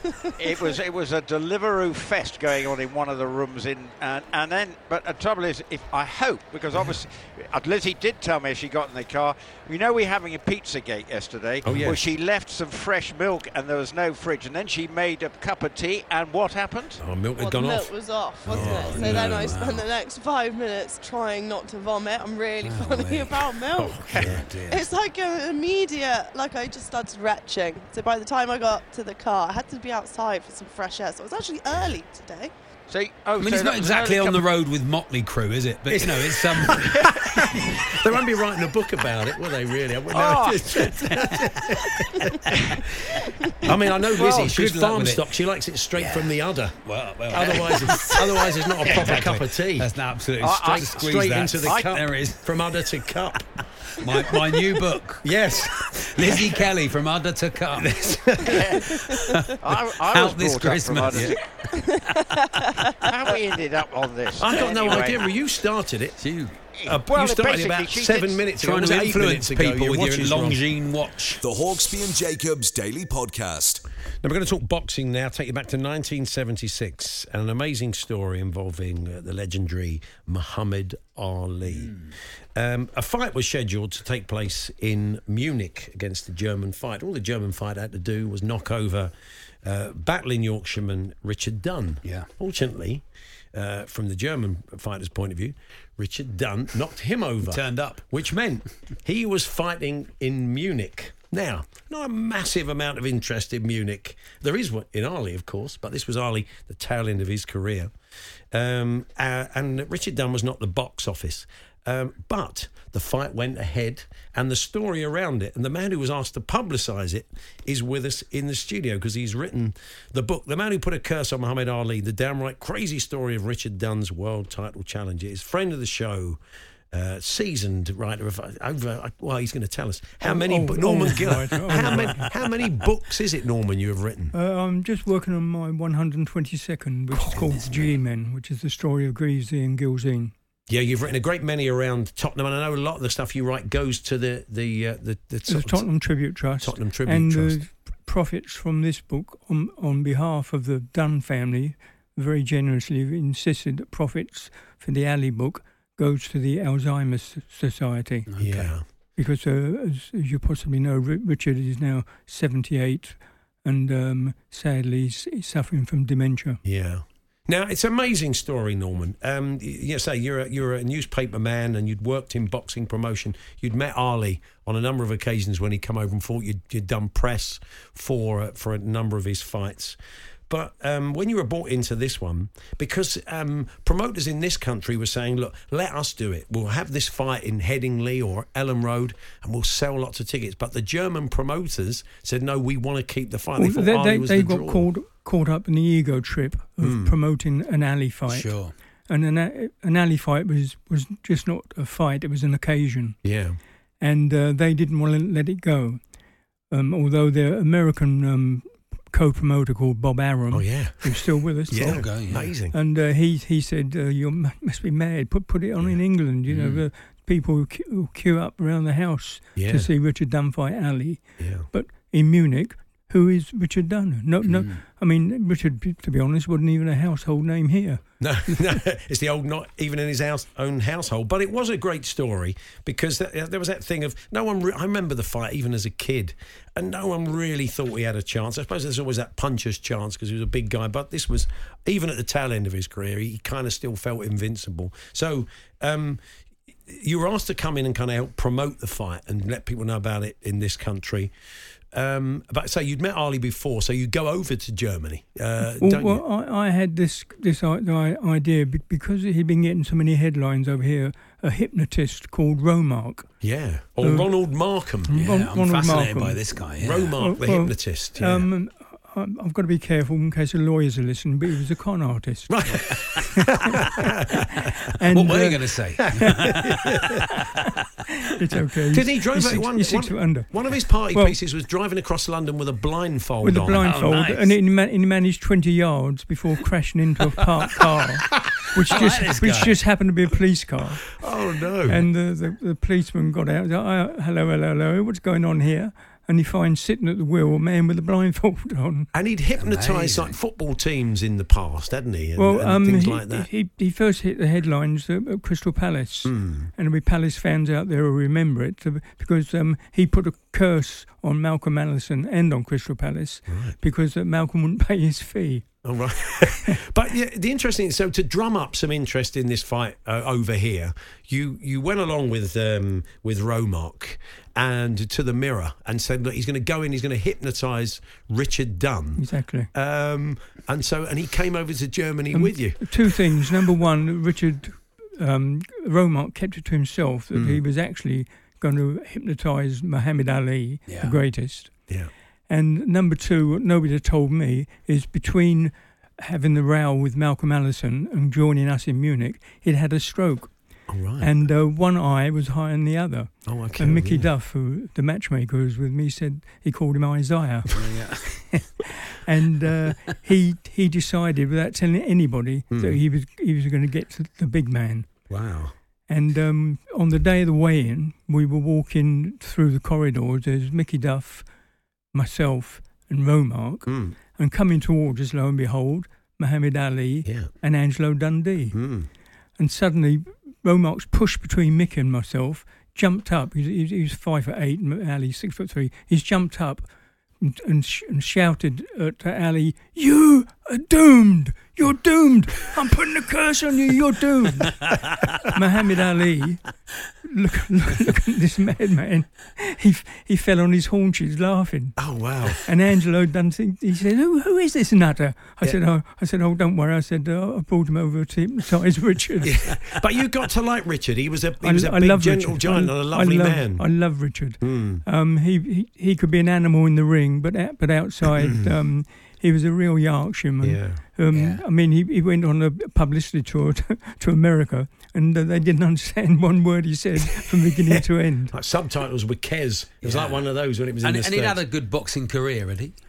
It was it was a Deliveroo fest going on in one of the rooms in and, and then but the trouble is if I hope because obviously uh, Lizzie did tell me as she got in the car you know we're having a pizza gate yesterday Oh, yes. well she left some fresh milk and there was no fridge and then she made a cup of tea and what happened Oh, milk Well, had the gone milk off. Oh, was off, wasn't it? So then I spent the next five minutes trying not to vomit. I'm really funny mate. about Oh, milk. It's like an immediate, like I just started retching. So by the time I got to the car, I had to be outside for some fresh air. So it was actually early today. so oh I mean, it's not exactly on the road with Motley Crew, is it? But you know, it's um, They won't be writing a book about it, will they? Really? I, wouldn't- Oh. I mean, I know Lizzie. Well, she's good luck farm with it. stock. She likes it straight from the udder. well, well, Otherwise, it's, otherwise it's not a proper cup of tea. That's not absolutely I- straight, I- squeeze straight that. into the I- cup. There it is From udder to cup. my, my new book, Yes. Lizzie Kelly from Udder to Cup. I, I was out this brought up from Christmas. Ireland. how we ended up on this I've got no Anyway. idea. Well, you started it. you Uh, Well, you started basically, about she seven did- minutes ago. trying was to it eight influence minutes ago? people with watch your is wrong. Longines watch. The Hawksby and Jacobs Daily Podcast. Now, we're going to talk boxing now, take you back to 1976 and an amazing story involving uh, the legendary Muhammad Ali. Um, a fight was scheduled to take place in Munich against the German fight. All the German fight had to do was knock over uh, battling Yorkshireman Richard Dunn. Yeah. Fortunately, uh, from the German fighter's point of view, Richard Dunn knocked him over. Turned up. Which meant he was fighting in Munich. Now, not a massive amount of interest in Munich. There is one in Arley, of course, but this was Arley, the tail end of his career. Um, uh, and Richard Dunn was not the box office. Um, but the fight went ahead and the story around it. And the man who was asked to publicise it is with us in the studio because he's written the book, The Man Who Put a Curse on Muhammad Ali, the downright crazy story of Richard Dunn's world title challenge. It is friend of the show. Uh, seasoned writer of uh, over well he's going to tell us how many oh, bo- Norman oh, Gill right, oh, how, right. many, how many books is it Norman you have written Uh, I'm just working on my 122nd, which is called G-Men, which is the story of Greasy and Gilzine. yeah you've written a great many around Tottenham and I know a lot of the stuff you write goes to the the uh, the, the, It's the sort of- Tottenham Tribute Trust. Tottenham Tribute and Trust. the profits from this book, on, on behalf of the Dunn family, very generously insisted that profits for the Alley book goes to the Alzheimer's Society. yeah because uh, as, as you possibly know, Ri- Richard is now 78 and um, sadly he's, he's suffering from dementia. Yeah. Now it's an amazing story, Norman. Um, y- you say you're a, you're a newspaper man, and you'd worked in boxing promotion. You'd met Ali on a number of occasions when he come over and fought. You'd, you'd done press for uh, for a number of his fights. But um, when you were brought into this one, because um, promoters in this country were saying, "Look, let us do it. We'll have this fight in Headingley or Ellen Road, and we'll sell lots of tickets." But the German promoters said, "No, we want to keep the fight." They Well, thought they Ali they, was they the got draw. Hmm. called, caught up in the ego trip of promoting an alley fight. Sure. And an, a- an alley fight was, was just not a fight, it was an occasion. Yeah. and uh, they didn't want to let it go. Um, although their American um, co-promoter called Bob Arum, Oh yeah. who's still with us, Yeah. go, yeah. Amazing. and uh, he he said uh, you mu- must be mad. Put put it on in England. You know the people who que- who queue up around the house Hmm. Yeah. to see Richard Dunn fight Ali, Yeah. but in Munich. Who is Richard Dunn? No, no. Hmm. I mean, Richard, to be honest, wasn't even a household name here. No, no, it's the old not even in his house, own household. But it was a great story because th- uh, there was that thing of no one. Re- I remember the fight even as a kid, and no one really thought he had a chance. I suppose there's always that puncher's chance because he was a big guy. But this was even at the tail end of his career, he kind of still felt invincible. So. Um, you were asked to come in and kind of help promote the fight and let people know about it in this country. Um, but so you'd met Ali before, so you go over to Germany, uh, Well, don't well I, I had this this i- i- idea be- because he'd been getting so many headlines over here. A hypnotist called Romark. you? Yeah, or Ronald Markham. Yeah, Ron- I'm Ronald fascinated Markham. by this guy. Yeah. Romark, the Well, hypnotist. Yeah. Um, I- I've got to be careful in case the lawyers are listening, but he was a con artist. Right. And, What were you uh, going to say? It's okay. Did he drive he's it? six- One, he's six one- under. one of his party Well- pieces was driving across London with a blindfold With a on. blindfold, Oh, Oh, nice. and he, ma- he managed 20 yards before crashing into a parked car, which just this which guy. just happened to be a police car. Oh no! And the, the, the policeman got out. "Oh, hello, hello, hello. What's going on here? And he finds sitting at the wheel a man with a blindfold on. And he'd hypnotised Amazing. like football teams in the past, hadn't he? And, Well, and um, things he, like that. he he first hit the headlines at, at Crystal Palace, Hmm. and there'll be Palace fans out there who remember it uh, because um, he put a curse on Malcolm Allison and on Crystal Palace because uh, Malcolm wouldn't pay his fee. All right. but yeah, the interesting so to drum up some interest in this fight uh, over here, you you went along with um, with Romark and to the Mirror and said, look, he's going to go in, he's going to hypnotise Richard Dunn. Exactly. Um, and so, and he came over to Germany with you. Um, Two things. Number one, Richard um, Romark kept it to himself that Mm. he was actually going to hypnotise Muhammad Ali, Yeah. the greatest. Yeah. And number two, what nobody had told me is between having the row with Malcolm Allison and joining us in Munich, he'd had a stroke, All right. and uh, one eye was higher than the other. oh, okay. And Mickey yeah. Duff, who the matchmaker who was with me, said he called him Isaiah, and uh, he he decided without telling anybody that he was he was going to get to the big man. Hmm. Wow. And um, on the day of the weigh-in, we were walking through the corridors. There's Mickey Duff, myself, and Romark. Mm. And coming towards us, lo and behold, Muhammad Ali Yeah. and Angelo Dundee. Mm. And suddenly, Romark's pushed between Mickey and myself, jumped up. He's, he's, he's five foot eight, and Ali six foot three. He's jumped up and, and, sh- and shouted at Ali, "You are doomed! You're doomed. I'm putting a curse on you. You're doomed. Muhammad Ali, look, look, look at this madman. He, he fell on his haunches laughing. Oh wow. And Angelo done think he said, "Who who is this nutter?" I said, "Oh, I said, oh, don't worry." I said, oh, "I pulled him over to hypnotise Richard." but you got to like Richard. He was a he I, was a I big love gentle Richard. giant and I, a I lovely love, man. Hmm. I love Richard. Um, he, he he could be an animal in the ring, but out, but outside, um, he was a real Yorkshireman. Yeah. Um, I mean, he, he went on a publicity tour to, to America, and uh, they didn't understand one word he said from beginning to end. like subtitles were Kez. It was like one of those when it was in And, the and he'd had States. a good boxing career, had he?